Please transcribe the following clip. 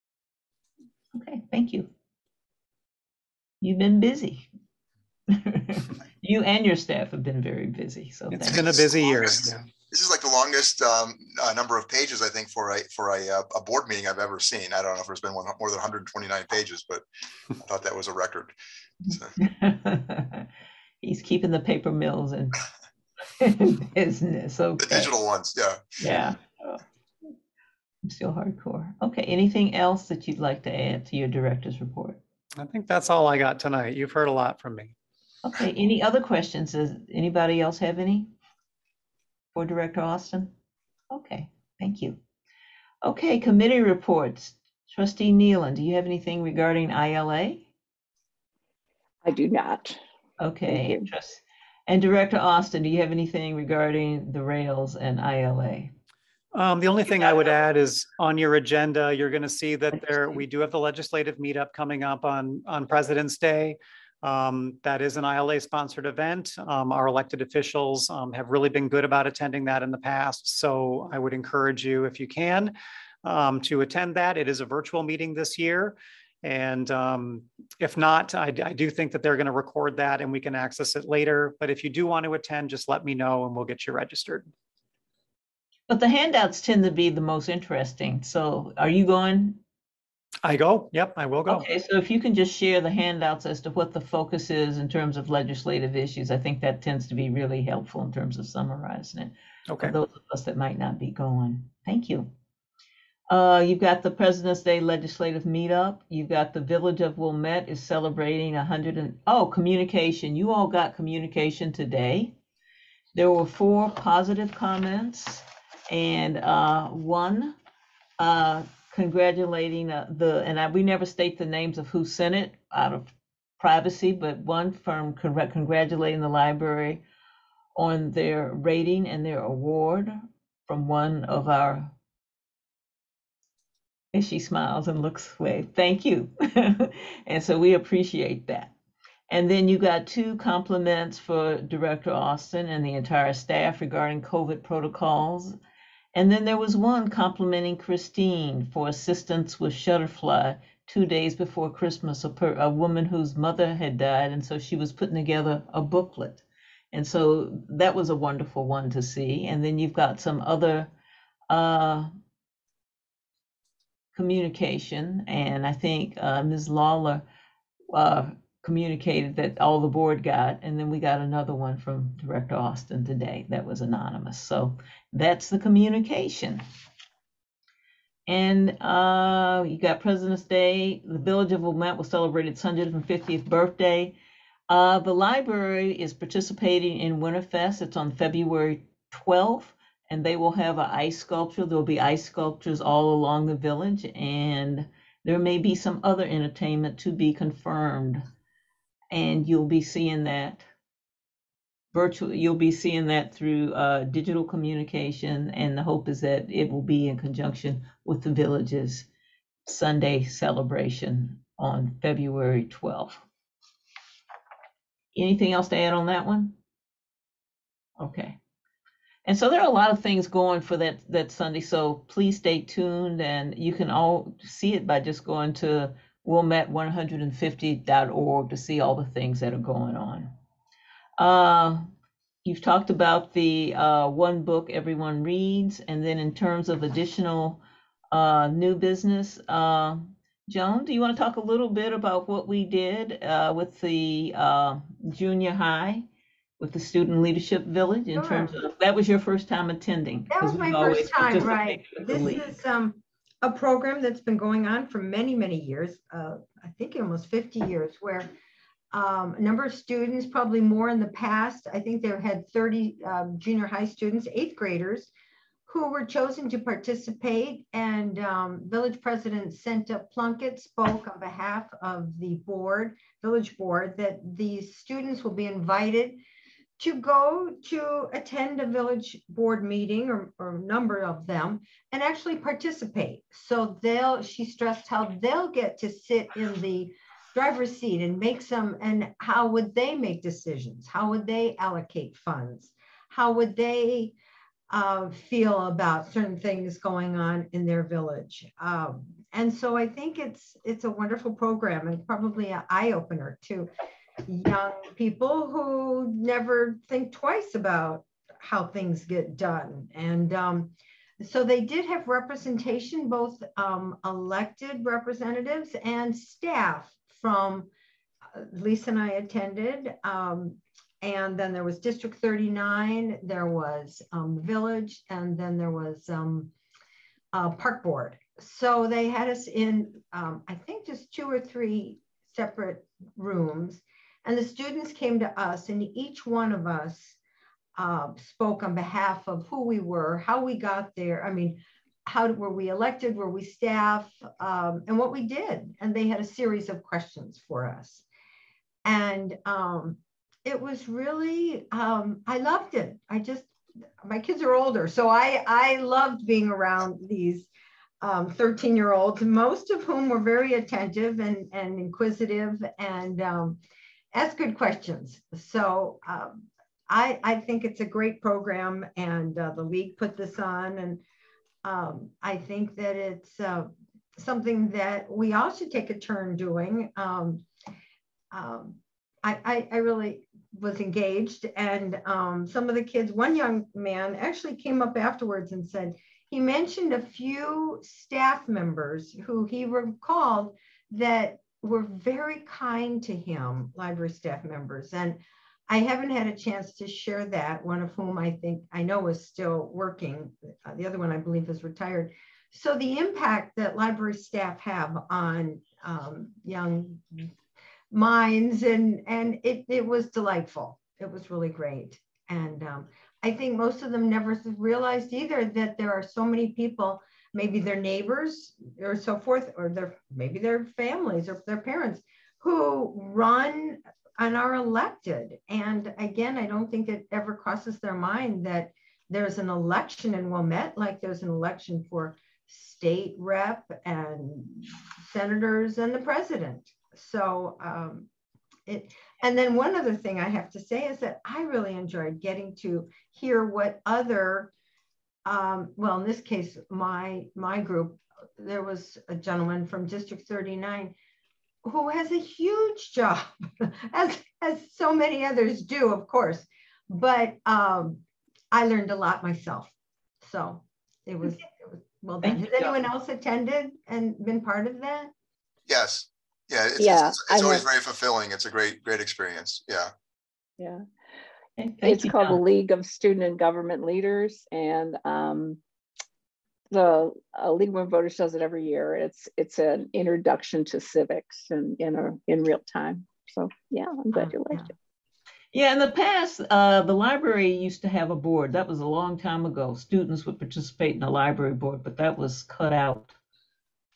Okay, thank you. You've been busy. You and your staff have been very busy, so It's thank been a busy year. Yeah. This is like the longest um, uh, number of pages, I think, for a, for a, uh, a board meeting I've ever seen. I don't know if there's been one more than 129 pages, but I thought that was a record. So, He's keeping the paper mills in in business, The digital ones, yeah. yeah. I'm still hardcore. Okay, anything else that you'd like to add to your director's report? I think that's all I got tonight. You've heard a lot from me. Okay, any other questions? Does anybody else have any? For Director Auston? Okay, thank you. Okay, committee reports. Trustee Nealon, do you have anything regarding ILA? I do not. Okay, and trust- and Director Auston, do you have anything regarding the RAILS and ILA? Um, the only thing I would add is on your agenda, you're going to see that there, we do have the legislative meetup coming up on, on President's Day. Um, that is an ILA sponsored event. Um, our elected officials um, have really been good about attending that in the past. So I would encourage you, if you can, um, to attend that. It is a virtual meeting this year. And um, if not, I, I do think that they're going to record that and we can access it later. But if you do want to attend, just let me know and we'll get you registered. But the handouts tend to be the most interesting. So are you going? I go. Yep, I will go. Okay, so if you can just share the handouts as to what the focus is in terms of legislative issues, I think that tends to be really helpful in terms of summarizing it. Okay. For those of us that might not be going. Thank you. Uh, you've got the President's Day Legislative Meetup. You've got the Village of Wilmette is celebrating 100 and, oh, communication. You all got communication today. There were four positive comments and uh, one uh, congratulating uh, the, and I, we never state the names of who sent it out of privacy, but one firm congr- congratulating the library on their rating and their award from one of our and she smiles and looks away. Thank you. and so we appreciate that. And then you got two compliments for Director Auston and the entire staff regarding COVID protocols. And then there was one complimenting Christine for assistance with Shutterfly two days before Christmas, a, per, a woman whose mother had died. And so she was putting together a booklet. And so that was a wonderful one to see. And then you've got some other uh, communication, and I think uh, Ms. Lawler uh, communicated that all the board got, and then we got another one from Director Auston today that was anonymous. So that's the communication. And uh, you got President's Day. The Village of Wilmette will celebrate its 150th birthday. Uh, the library is participating in Winterfest. It's on February 12th and they will have an ice sculpture. There'll be ice sculptures all along the village, and there may be some other entertainment to be confirmed. And you'll be seeing that virtually, you'll be seeing that through uh, digital communication. And the hope is that it will be in conjunction with the village's Sunday celebration on February 12th. Anything else to add on that one? Okay. And so there are a lot of things going for that that Sunday. So please stay tuned, and you can all see it by just going to wilmette150.org to see all the things that are going on. Uh, you've talked about the uh, one book everyone reads, and then in terms of additional uh, new business, uh, Joan, do you want to talk a little bit about what we did uh, with the uh, junior high? with the Student Leadership Village in Sure. terms of, that was your first time attending? That was my first time, right. participated with the This is um, a program that's been going on for many, many years. Uh, I think almost 50 years, where um, a number of students, probably more in the past, I think they've had 30 um, junior high students, eighth graders, who were chosen to participate. And um, village president Senta Plunkett spoke on behalf of the board, village board, that these students will be invited to go to attend a village board meeting or, or a number of them and actually participate. So they'll, she stressed how they'll get to sit in the driver's seat and make some, and how would they make decisions? How would they allocate funds? How would they uh, feel about certain things going on in their village? Um, and so I think it's it's a wonderful program and probably an eye opener too young people who never think twice about how things get done. And um, so they did have representation, both um, elected representatives and staff from uh, Lisa and I attended. Um, and then there was District 39, there was um, Village, and then there was uh, Park Board. So they had us in, um, I think, just two or three separate rooms and the students came to us, and each one of us uh, spoke on behalf of who we were, how we got there. I mean, how were we elected? Were we staff? Um, and what we did. And they had a series of questions for us. And um, it was really, um, I loved it. I just, my kids are older, so I, I loved being around these 13 um, year olds, most of whom were very attentive and, and inquisitive. And um, ask good questions. So um, I, I think it's a great program and uh, the league put this on. And um, I think that it's uh, something that we all should take a turn doing. Um, um I, I, I, really was engaged and um, some of the kids, one young man actually came up afterwards and said, he mentioned a few staff members who he recalled that were very kind to him, library staff members. And I haven't had a chance to share that, one of whom I think I know is still working. Uh, the other one I believe is retired. so the impact that library staff have on um, young minds and and it, it was delightful. It was really great. And um, I think most of them never realized either that there are so many people, maybe their neighbors or so forth, or their maybe their families or their parents who run and are elected. And again, I don't think it ever crosses their mind that there's an election in Wilmette, like there's an election for state rep and senators and the president. So um, it, and then one other thing I have to say is that I really enjoyed getting to hear what other, um, well, in this case, my my group, there was a gentleman from District 39 who has a huge job, as as so many others do, of course. But um, I learned a lot myself, so it was, it was well done. Has anyone else attended and been part of that? Yes. Yeah. It's, Yeah, it's, it's I always have- very fulfilling. It's a great, great experience. Yeah. Yeah. Okay, It's you, called the League of Student and Government Leaders and um, the uh, League of Women Voters does it every year. It's it's an introduction to civics and in a, in real time. So yeah, I'm glad you liked it. Yeah, in the past, uh, the library used to have a board. That was a long time ago. Students would participate in the library board, but that was cut out